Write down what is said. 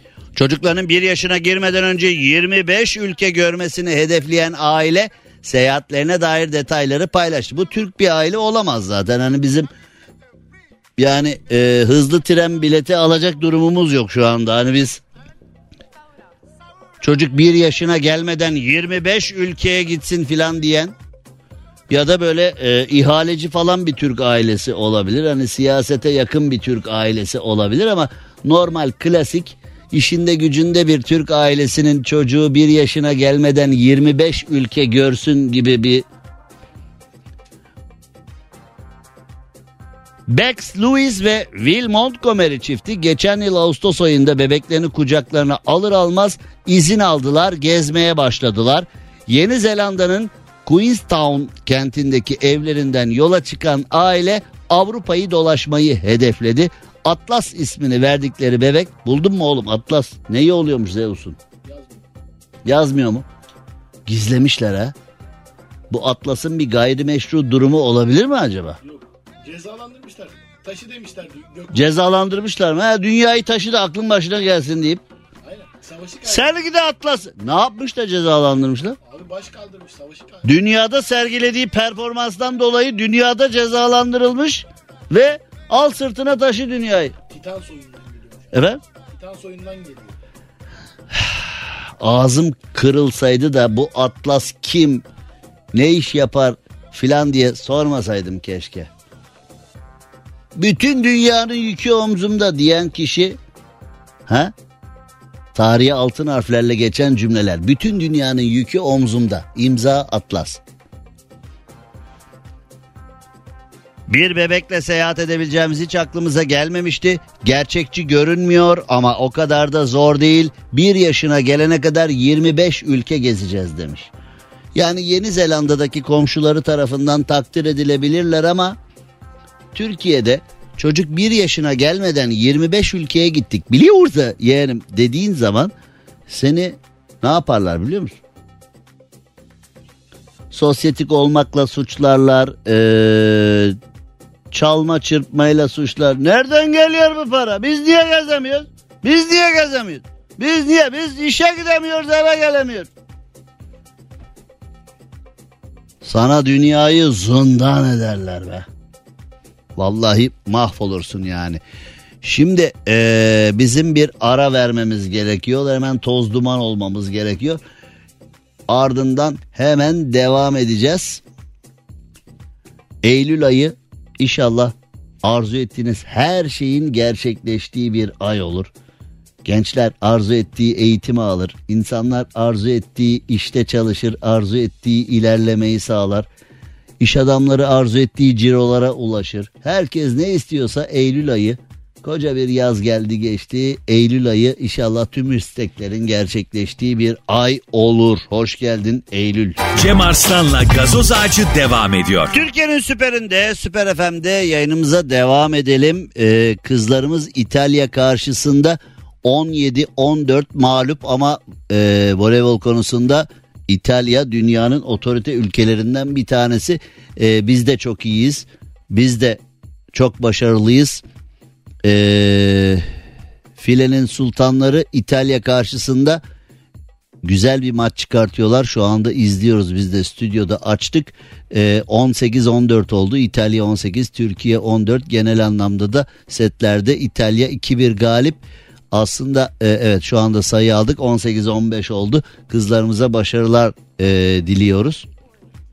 Çocukların bir yaşına girmeden önce 25 ülke görmesini hedefleyen aile seyahatlerine dair detayları paylaştı. Bu Türk bir aile olamaz zaten. Hani bizim yani e, hızlı tren bileti alacak durumumuz yok şu anda. Hani biz çocuk bir yaşına gelmeden 25 ülkeye gitsin filan diyen ya da böyle e, ihaleci falan bir Türk ailesi olabilir. Hani siyasete yakın bir Türk ailesi olabilir ama normal klasik işinde gücünde bir Türk ailesinin çocuğu bir yaşına gelmeden 25 ülke görsün gibi bir Bex Lewis ve Will Montgomery çifti geçen yıl Ağustos ayında bebeklerini kucaklarına alır almaz izin aldılar, gezmeye başladılar. Yeni Zelanda'nın Queenstown kentindeki evlerinden yola çıkan aile Avrupa'yı dolaşmayı hedefledi. Atlas ismini verdikleri bebek buldun mu oğlum Atlas? Neyi oluyormuş Zeus'un? Yazmıyor mu? Gizlemişler ha. Bu Atlas'ın bir gayrimeşru durumu olabilir mi acaba? Yok. Cezalandırmışlar. taşı demişler. Gök... Cezalandırmışlar mı? Ha, dünyayı taşıdı aklın başına gelsin deyip. Aynen. Savaşı kaybetti. Sergi de Atlas. Ne yapmış da cezalandırmışlar? Abi baş kaldırmış savaşı kaybetti. Dünyada sergilediği performanstan dolayı dünyada cezalandırılmış ve al sırtına taşı dünyayı. Titan soyundan geliyor. Efendim? Titan soyundan geliyor. Ağzım kırılsaydı da bu Atlas kim, ne iş yapar filan diye sormasaydım keşke. Bütün dünyanın yükü omzumda diyen kişi ha? Tarihe altın harflerle geçen cümleler. Bütün dünyanın yükü omzumda. İmza Atlas. Bir bebekle seyahat edebileceğimiz hiç aklımıza gelmemişti. Gerçekçi görünmüyor ama o kadar da zor değil. Bir yaşına gelene kadar 25 ülke gezeceğiz demiş. Yani Yeni Zelanda'daki komşuları tarafından takdir edilebilirler ama Türkiye'de çocuk bir yaşına gelmeden 25 ülkeye gittik biliyoruz da yeğenim dediğin zaman seni ne yaparlar biliyor musun? Sosyetik olmakla suçlarlar, ee, çalma çırpmayla suçlar. Nereden geliyor bu para? Biz niye gezemiyoruz? Biz niye gezemiyoruz? Biz niye? Biz işe gidemiyoruz eve gelemiyoruz. Sana dünyayı zindan ederler be. Vallahi mahvolursun yani. Şimdi eee, bizim bir ara vermemiz gerekiyor. Hemen toz duman olmamız gerekiyor. Ardından hemen devam edeceğiz. Eylül ayı inşallah arzu ettiğiniz her şeyin gerçekleştiği bir ay olur. Gençler arzu ettiği eğitimi alır. İnsanlar arzu ettiği işte çalışır, arzu ettiği ilerlemeyi sağlar. İş adamları arzu ettiği cirolara ulaşır. Herkes ne istiyorsa Eylül ayı koca bir yaz geldi geçti. Eylül ayı inşallah tüm isteklerin gerçekleştiği bir ay olur. Hoş geldin Eylül. Cem Arslan'la gazoz ağacı devam ediyor. Türkiye'nin süperinde, Süper FM'de yayınımıza devam edelim. Ee, kızlarımız İtalya karşısında 17-14 mağlup ama e, voleybol konusunda İtalya dünyanın otorite ülkelerinden bir tanesi. Ee, biz de çok iyiyiz. Biz de çok başarılıyız. Ee, filenin sultanları İtalya karşısında güzel bir maç çıkartıyorlar. Şu anda izliyoruz biz de stüdyoda açtık. Ee, 18-14 oldu. İtalya 18, Türkiye 14. Genel anlamda da setlerde İtalya 2-1 galip. Aslında e, evet şu anda sayı aldık 18-15 oldu. Kızlarımıza başarılar e, diliyoruz.